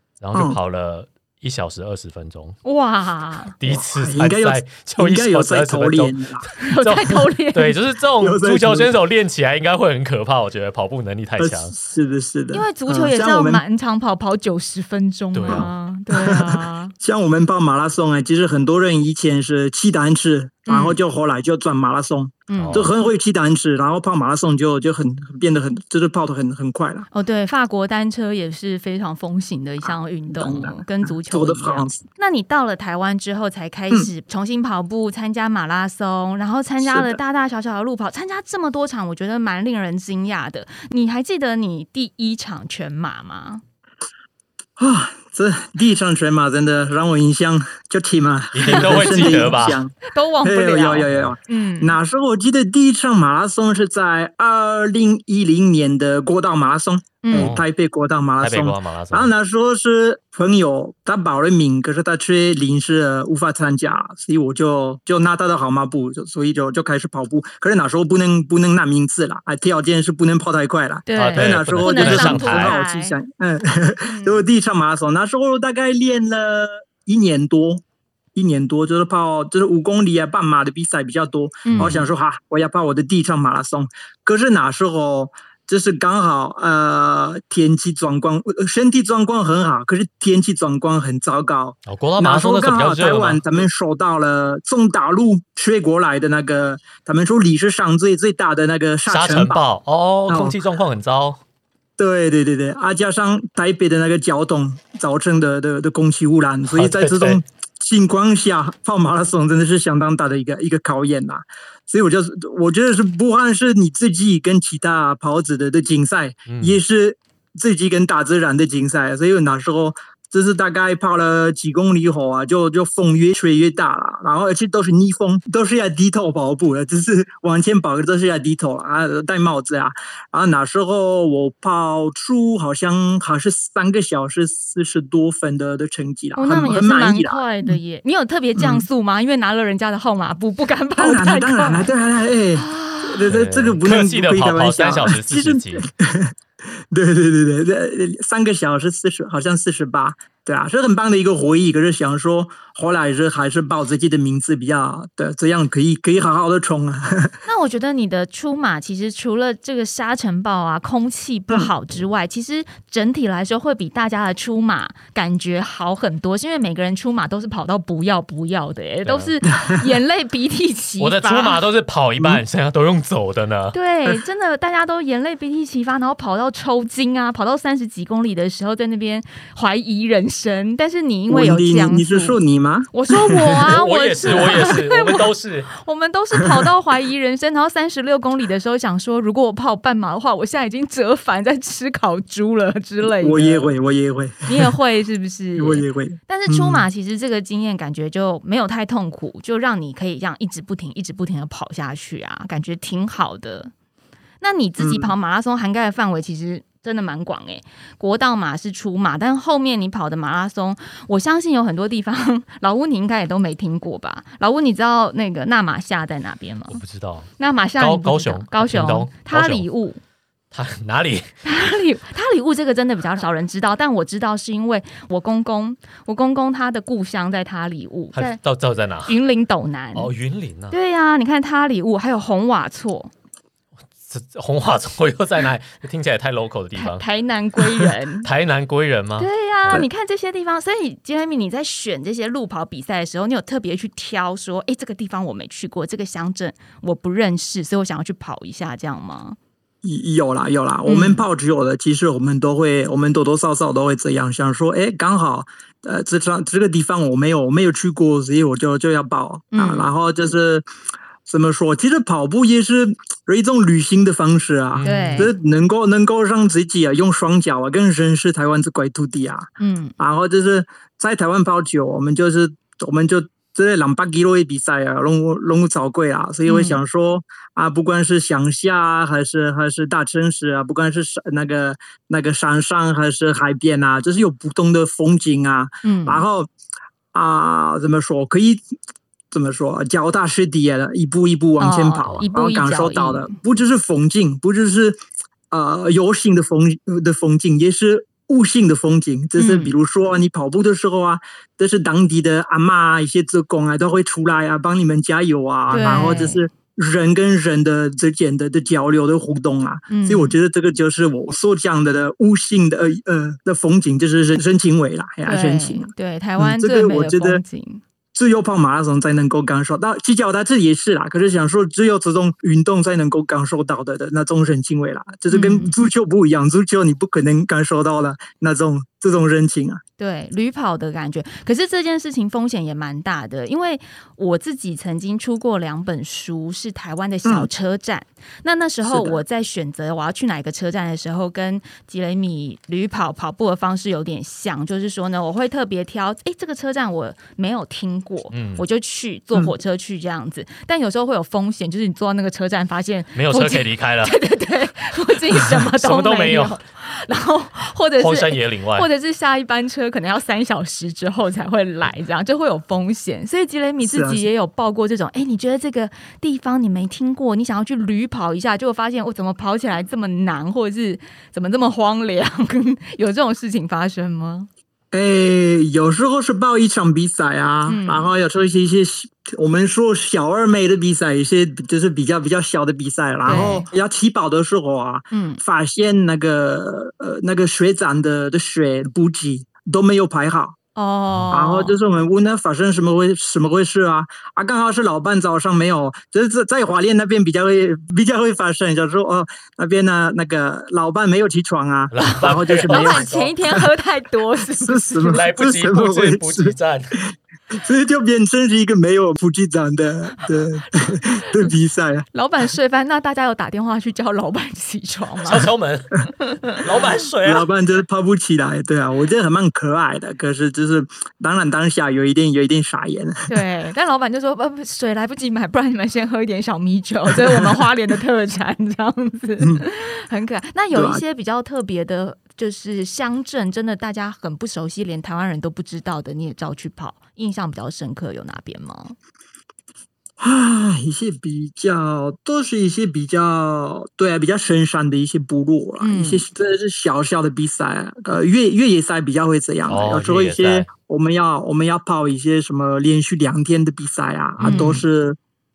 然后就嗯跑了一小时二十分钟， 哇，第一次应参该有赛就一应该有小时在二十头分脸钟。的啦，有在偷练， 对，就是这种有在足球头脸选手练起来应该会很可怕，我觉得跑步能力太呃强。是的，是的。因为足球也嗯是像要我们满场跑，跑九十分钟对啊，对啊，像我们报马拉松啊，其实很多人以前是骑单车，然后就后来就转马拉松，嗯 哦。就很会骑单车，然后跑马拉松就就很变得很就是跑得很很快了，哦，对，法国单车也是非常风行的一项运当动然，跟足球走的一样。 France。嗯那你到了台湾之后，才开始重新跑步，参加马拉松，然后参加是了的大大小小的路跑，参加这么多场，我觉得蛮令人惊讶的。你还记得你第一场全马吗？啊，这第一场全马真的让我印象就起嘛，一定都会很深的记得 吧印象都忘不对有了。有有有，嗯，那时候我记得第一场马拉松是在二零一零年的国道马拉松，嗯呃台北国道马拉哦台北松国。马拉松然后，那时候是朋友，他报了名，可是他却临时呃无法参加，所以我就就拿他的号码布，就所以就就开始跑步。可是那时候不能不能拿名次了，啊，条件是不能跑太快了。对所啊以对那时候哎不就能是上很台好奇想，嗯， 所以我第一场马拉松，那时候大概练了一年多，一年多就是跑就是五公里啊半马的比赛比较多。嗯我想说哈，我要跑我的第一场马拉松，可是那时候就是刚好呃天气状况，呃身体状况很好，可是天气状况很糟糕。哦，国道马那拉时松候那时刚候比较好台热嘛湾，咱们收到了从大陆吹过来的那个，他们说历史上最最大的那个沙尘尘暴哦，哦空气状况很糟。对对对对，啊，加上台北的那个交通造成的的的空气污染，所以在这对对种情况下跑马拉松真的是相当大的一个一个考验呐、所以我就是我觉得是不管是你自己跟其他跑者的的竞赛，嗯也是自己跟大自然的竞赛，所以我那时候。就是大概跑了几公里以后啊，就就风越吹越大了，然后而且都是逆风，都是要低头跑步的，只是往前跑都是要低头啊，戴帽子啊，啊，那时候我跑出好像还是三个小时四十多分的的成绩啦，哦，那很么也很是满蛮意啦。嗯快的耶！你有特别降速吗？因为拿了人家的号码布，不敢跑当然太了，当然了，快。当然了，哎，这这这个不客能气不的可以跑开跑玩三笑小啊。时 其四实十几，对对对对对，这三个小时四十，好像四十八，对啊，是很棒的一个回忆。可是想说，后来是还是报自己的名字比较，对，这样可以可以好好的冲啊。那我觉得你的出马其实除了这个沙尘暴啊、空气嗯不好之外，其实整体来说会比大家的出马感觉好很多，是因为每个人出马都是跑到不要不要的耶，对啊都是 眼泪鼻涕齐发。我的出马都是跑一半，剩下都用走的呢。对，真的，大家都眼泪鼻涕齐发，然后跑到抽筋啊，跑到三十几公里的时候，在那边怀疑人生，但是你 因我为有你江你是说苏，你吗？我说我啊， 我也是，我也是，我们都是。 我们都是跑到怀疑人生，然后三十六公里的时候想说，如果我跑半马的话，我现在已经折返在吃烤猪了之类的。我也，会，我也会，你也会是不 是？我也会。但是出嗯马其实这个经验感觉就没有太痛苦，就让你可以这样一直不停、一直不停的跑下去啊，感觉挺好的。那你自己跑嗯马拉松涵盖的范围其实真的蛮广诶、国道马是出马，但后面你跑的马拉松，我相信有很多地方 老吴你应该也都没听过吧？老吴，你知道那个纳马夏在哪边吗我？不知道纳马夏高你不知道高雄高屏东雄高，他雄礼物，他哪里他礼他礼物这个真的比较少人知道，但我知道是因为我公公，我公公他的故乡在他礼物，他在到到底在哪？云林斗南。哦，云林啊，对呀、你看他礼物还有红瓦厝，这这红花左又在哪里？听起来太 local 的地台方。。台南归 人台南归人吗？对呀、啊对你看这些地方，所以杰米，你在选这些路跑比赛的时候，你有特别去挑说，哎，这个地方我没去过，这个乡镇我不认识，所以我想要去跑一下，这样吗？有啦有啦，我们报纸有的，其实我们都会，我们多多少少都会这样想说，哎，刚好，呃，这场这个地方我没有我没有去过，所以我就就要报啊。嗯然后就是怎么说，其实跑步也是有一种旅行的方式嗯啊，对这能够能够让自己啊用双脚啊更认识台湾这块土地啊。嗯然后就是在台湾跑久，我们就是我们就这两百 k 的比赛啊，龙龙早贵啊，所以我想说、啊，不管是乡下啊，还是还是大城市啊，不管是山那个那个山上还是海边啊，就是有不同的风景啊，嗯，然后啊，怎么说可以？怎么说？脚踏实地的，一步一步往前哦跑啊，一步一然后感脚受到印的不只是风景，不只是呃有形的风的风景，也是无形的风景。就是嗯比如说你跑步的时候啊，这是当地的阿嬷啊、一些职工啊都会出来啊，帮你们加油啊，然后就对是人跟人的之间的的交流的互动啊，嗯所以我觉得这个就是我所讲的的无形的呃呃的风景，就是人人情味啦，哎呀，人情啊。嗯对对台湾嗯这个最美我的觉得风景，只有跑马拉松才能够感受到，骑脚踏车也是啦。可是想说，只有这种运动才能够感受到的的那种人情味啦，就是嗯跟足球不一样，足球你不可能感受到的那种这种人情啊。对，旅跑的感觉。可是这件事情风险也蛮大的，因为我自己曾经出过两本书，是台湾的嗯小车站。那那时候是的我在选择我要去哪一个车站的时候，跟吉雷米旅跑跑步的方式有点像，就是说呢，我会特别挑，诶，这个车站我没有听过，嗯我就去坐火车去这样子。但有时候会有风险，就是你坐到那个车站，发现没有附车可以近。离开 了，对对对，附近什么什么都都没没有有，然后或者是荒山野岭外或。者是下一班车可能要三小时之后才会来，这样就会有风险。所以吉雷米是自啊己也有报过这种，哎、你觉得这个地方你没听过，你想要去旅跑一下，结果发现我怎么跑起来这么难，或者是怎么这么荒凉， 有这种事情发生吗？诶，哎有时候是报一场比赛啊，嗯然后有时候一些一些我们说小二妹的比赛，一些就是比较比较小的比赛，然后要起跑的时候啊，嗯，发现那个呃那个学长的的水补给都没有排好。哦，然后就是我们问他发生什么回什么回事啊？啊，刚好是老伴早上没有，就是在在华联那边比较会比较会发生，就说哦那边呢那个老伴没有起床啊，然后就是 老没有板前一天喝太多，是不是什 么来不及是什么布回置事补 给站，所以就变成是一个没有补给站的的 的比赛啊。老板睡翻，那大家有打电话去叫老板起床 吗？敲 敲门，老板谁啊老？伴就是跑不起来，对啊，我觉得还蛮可爱的，可是就是当然当下有一点有一点傻眼。 对，但老板就说：“呃，不水来不及买，不然你们先喝一点小米酒，这是我们花莲的特产， 这样子 很可爱。”那嗯有对一啊些比较特别的，就是乡镇，真的大家很不熟悉，连台湾人都不知道的，你也照去跑，印象比较深刻有哪边吗？啊，一些比较都是一些比较对啊，比较深山的一些部落啦，一些嗯这是小小的比赛啊，呃，越越野赛比较会这样的，哦有时候越一野些赛我们要我们要跑一些什么连续两天的比赛啊，啊，都嗯是